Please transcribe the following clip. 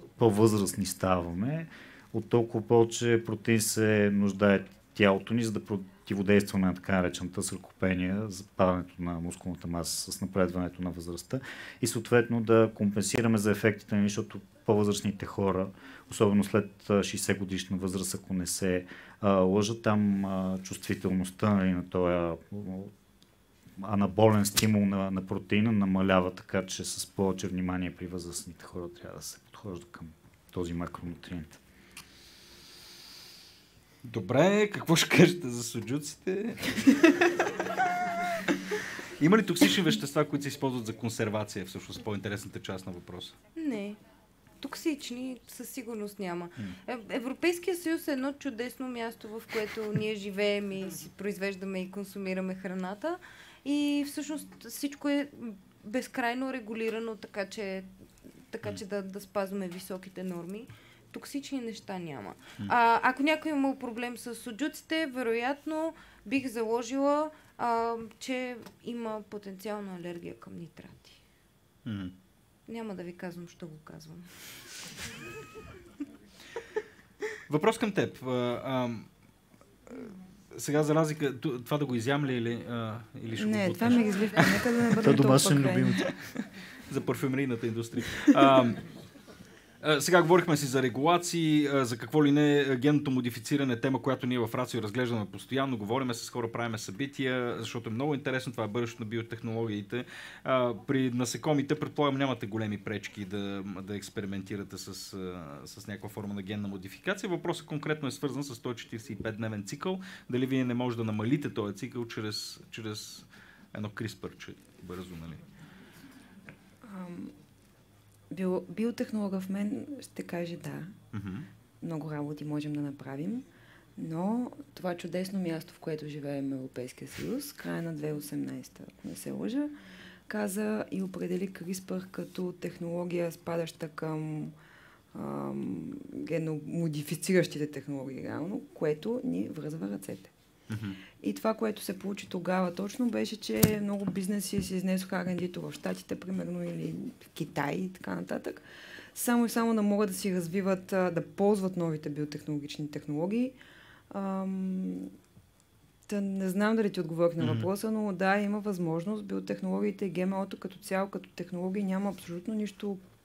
по-възрастни ставаме, от толкова повече протеин се нуждае тялото ни, за да противодействаме на така наречената съркопения, падането на мускулната маса с напредването на възрастта и съответно да компенсираме за ефектите ни, защото по-възрастните хора, особено след 60 годишна възраст, ако не се а, лъжат, там а, чувствителността нали, на този анаболен стимул на, на протеина намалява, така че с повече внимание при възрастните хора трябва да се подхожда към този макронутриент. Добре, какво ще кажете за суджуците? Има ли токсични вещества, които се използват за консервация, всъщност по-интересната част на въпроса? Не. Токсични със сигурност няма. Европейския съюз е едно чудесно място, в което ние живеем и си произвеждаме и консумираме храната. И всъщност всичко е безкрайно регулирано, така че, така че да, да спазваме високите норми токсични неща няма. А, ако някой има проблем с суджуците, вероятно бих заложила, а, че има потенциална алергия към нитрати. Mm. Няма да ви казвам, що го казвам. Въпрос към теб. А, а, сега за разлика, това да го изям ли или, а, или ще не, го това ми излива. Нека да не бъде домашен любимец. за парфюмерийната индустрия. А, сега говорихме си за регулации, за какво ли не генното модифициране, тема, която ние в Рацио разглеждаме постоянно, говориме с хора, правиме събития, защото е много интересно, това е бъдещето на биотехнологиите. При насекомите, предполагам, нямате големи пречки да, да експериментирате с, с някаква форма на генна модификация. Въпросът конкретно е свързан с 145-дневен цикъл. Дали вие не може да намалите този цикъл чрез, чрез едно CRISPR, бързо, нали? Био, биотехнолога в мен ще каже да. Mm-hmm. Много работи можем да направим. Но това чудесно място, в което живеем Европейския съюз, края на 2018, ако не се лъжа, каза и определи CRISPR като технология, спадаща към ам, генно модифициращите технологии, реално, което ни връзва ръцете. И това, което се получи тогава точно, беше, че много бизнеси се изнесоха R&D-то в Штатите, примерно, или в Китай и така нататък. Само и само да могат да си развиват, да ползват новите биотехнологични технологии. Ам, Та не знам дали ти отговорих на въпроса, но да, има възможност. Биотехнологиите и ГМО-то като цяло, като технологии, няма абсолютно нищо